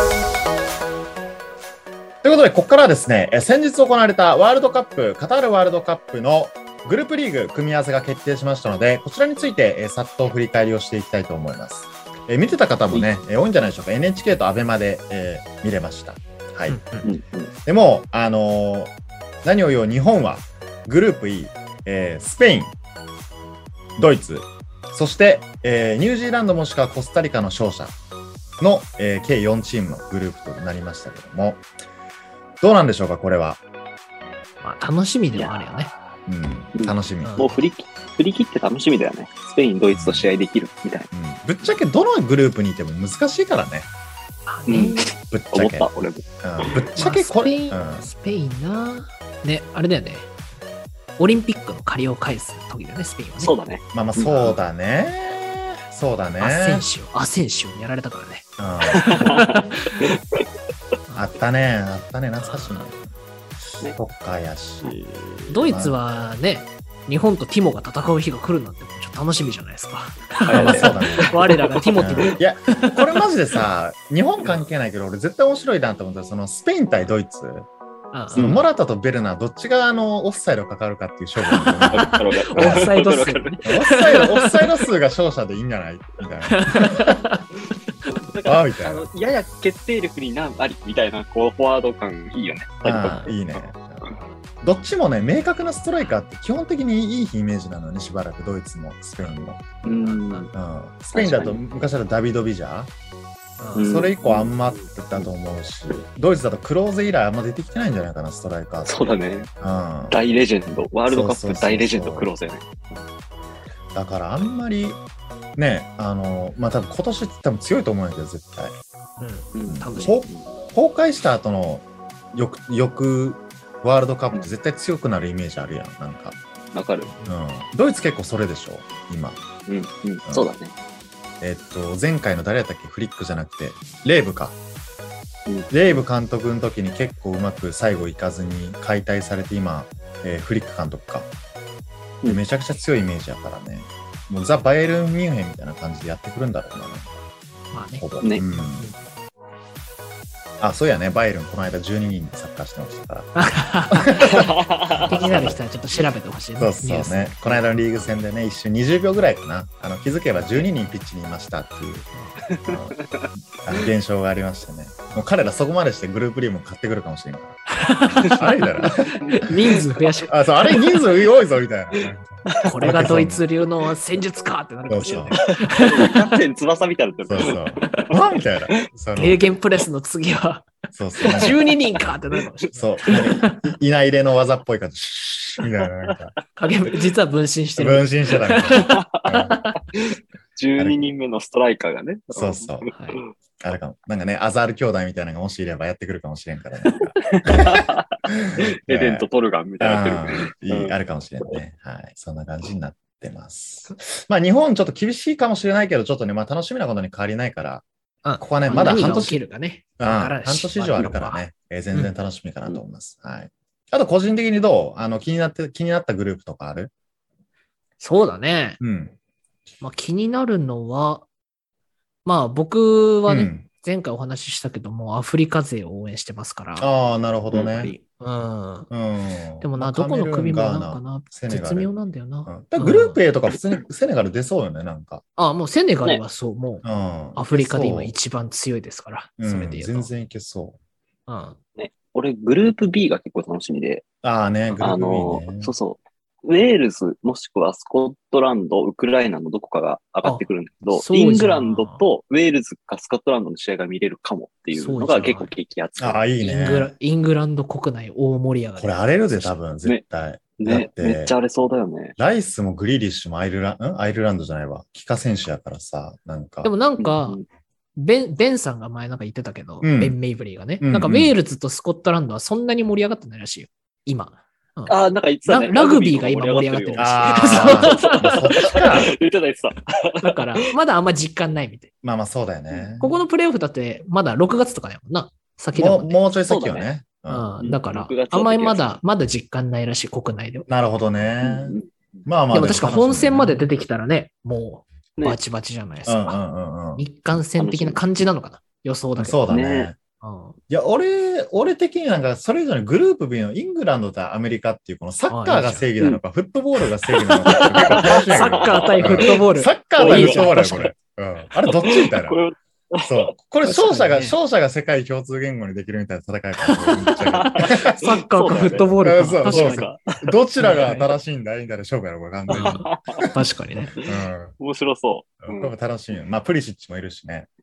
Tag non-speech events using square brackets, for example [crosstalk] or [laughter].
ということで、ここからはですね、えー先日行われたワールドカップ、カタールワールドカップのグループリーグ組み合わせが決定しましたので、こちらについて、えーさっと振り返りをしていきたいと思います。えー見てた方もね、えー多いんじゃないでしょうか。NHK と ABEMA で、えー見れました。はい。うんうんうん。でも、あのー何を言おう、日本はグループ E、えースペイン、ドイツ、そして、えーニュージーランドもしくはコスタリカの勝者の、えー計4チームのグループとなりましたけども、どうなんでしょうか、これは。まあ、楽しみでもあるよいね。うん、楽しみ。うんうんもう振り切、振り切って楽しみだよね。スペイン、ドイツと試合できる、みたいな。ぶっちゃけどのグループにいても難しいからね、まあねぶっち思ゃっけ。た、俺も。うん、ぶっちゃけこれ、まあスペイン、スペインな。ね、あれだよね。オリンピックの借りを返す時だよね、スペインはね。そうだ [laughs] ね。うん、まあまあ、そうだね。そうだね。アセンシオ、アセンシオにやられたからね。うんあったね、あったね、懐かしいな。そっかやし。ドイツはね、日本とティモが戦う日が来るなんてもうちょっと楽しみじゃないですか。まあ、まあそうだね。我らがティモ [laughs] ティうんねいや、これマジでさ、日本関係ないけど、俺絶対面白いなと思ったらそのスペイン対ドイツ、そのモラタとベルナー、どっちがあのオフサイドかかるかっていう勝負なん [laughs] だよね。オオフサイド数。 [laughs] オフサイド、オフサイド数が勝者でいいんじゃないみたいな。あみたあいなの。やや決定力になありみたいなこうフォワード感いいよね。ああいいね。どっちもね、明確なストライカーって基本的にいいイメージなのね、しばらくドイツもスペインも。うん。うん、スペインだと確昔だとダビド・ビジャー、うんそれ以降あんまだったと思うし、ドイツだとクローズ以来あんま出てきてないんじゃないかな、ストライカーってそうだね。うん、大レジェンド。ワールドカそうそうそップうそう大レジェンドクローゼね。だからあんまり、ね、あの、まあ多分今年って多分強いと思うんだけど、絶対。うんうんん楽しほ崩壊した後の翌、翌ワールドカップって絶対強くなるイメージあるやん、なんか。わかる。うん。ドイツ結構それでしょ、今。うん、うん、そうだね。えっと、前回の誰やったっけフリックじゃなくて、レーブか。うんレーブ監督の時に結構うまく最後行かずに解体されて今、えーフリック監督か。でうんめちゃくちゃ強いイメージやからね。もうザ・バイエルン・ミュンヘンみたいな感じでやってくるんだろうな、まあねほ。ぼ。ねうんあ、そうやね。バイエルン、この間12人でサッカーしてましたから。気にな [laughs] る人はちょっと調べてほしいねそうそニューうスね。この間のリーグ戦でね、一瞬20秒ぐらいかな。あの気づけば12人ピッチにいましたっていう、あのあの現象がありましてね。もう彼らそこまでしてグループリーグも買ってくるかもしれない。あれだろ。人数増やし、あ、そう、あれ人数多いぞみたいこれがドイツ流の戦術かってなな。るかそもうしそれうない。。キャプテン翼みたいになってそうそる。う。わあみたいな。その経験プレスの次はそうそう。なんか12人かってなるかもしれない。そう。なんかいいないれの技っぽい感じ。シュッみたいな。なんか影実は分身して分る。身してたみたいな。うん12人目のストライカーがね。そうそう。はいあれかも。なんかね、アザール兄弟みたいなのがもしいればやってくるかもしれんからね。エデンとトルガンみたいになってる。うんいいうんあるかもしれんね。はい。そんな感じになってます。まあ、日本ちょっと厳しいかもしれないけど、ちょっとね、まあ、楽しみなことに変わりないから、うんここはね、まだ半何が起き年、るかね。うんわか半らんし年以上あるからね、えー全然楽しみかなと思います。はい。あと、個人的にどうあの、気になって、気になったグループとかあるそうだね。うん。まあ、気になるのは、まあ僕はね、うん前回お話ししたけども、アフリカ勢を応援してますから。ああ、なるほどやっぱね。りうん。うん。でもまな、あどこの組もなんか。な、セネガル絶妙なんだよカメルーンガーナうな。ん、だからグループうん A とか普通にセネガル出そうよね、なんか。あ、もうセネガルはそう、もううん。アフリカで今そう一番強いですから、うんそれで言うと。全然いけそう。うん。俺、グループ B が結構楽しみで、ああね、グルあーのプ B ね。、そうそう。ウェールズ、もしくはスコットランド、ウクライナのどこかが上がってくるんだけあど、そうイじゃんングランドとウェールズかスコットランドの試合が見れるかもっていうのそうじゃがん結構激アツ。ああ、いいイングラね。イングランド国内大盛り上がり。これ荒れるぜ、多分、絶対。だっね、てめっちゃ荒れそうだよね。ライスもグリーリッシュもアイルランド、んアイルランドじゃないわ。キカ選手やからさ、なんか。でもなんか、うんベン、ベンさんが前なんか言ってたけど、うんベン・メイブリーがね、うんうんなんかウェールズとスコットランドはそんなに盛り上がってないらしいよ。今。ああ、なんか言ってたね。ララグビーが今盛り上がってるラ [laughs] ああ、そっちか。グビーが盛り上がってるよ言ってた言ってた。だ [laughs] から、まだあんま実感ないみたい。まあまあ、そうだよね。ここのプレイオフだって、まだ6月とかだもんな。先だももうんね。もうちょい先よね。うんうん、だから6月は、あんまりまできだ、まだ実感ないらしい、国内では。なるほどね。まあまあ。でも確か本戦まで出ててきたらね、もう、ねバチバチじゃないですうんうんか。うんうん日韓戦的な感じなのかな予想だけど。そうだねね。うんいや、俺、俺的になんか、それ以上にグループ B のイングランドとアメリカっていう、このサッカーが正義なのか、フットボールが正義なのかって結構楽しみサやけど、ッカー対フットボール。サッカー対フットボールいいじゃんや、これ。うん、あれ、どっちみたいなこ。れそう。これ、勝者確かが、にね勝者が世界共通言語にできるみたいな戦い方めっちゃいサッカーかフットボールそうか。確だねかにそう。いどちらが正しいんだいみたいな勝負やろ、わかんない。うん確かにね。 [laughs] う面白そん。これも楽しみよ。まあ、プリシッチもいるしね。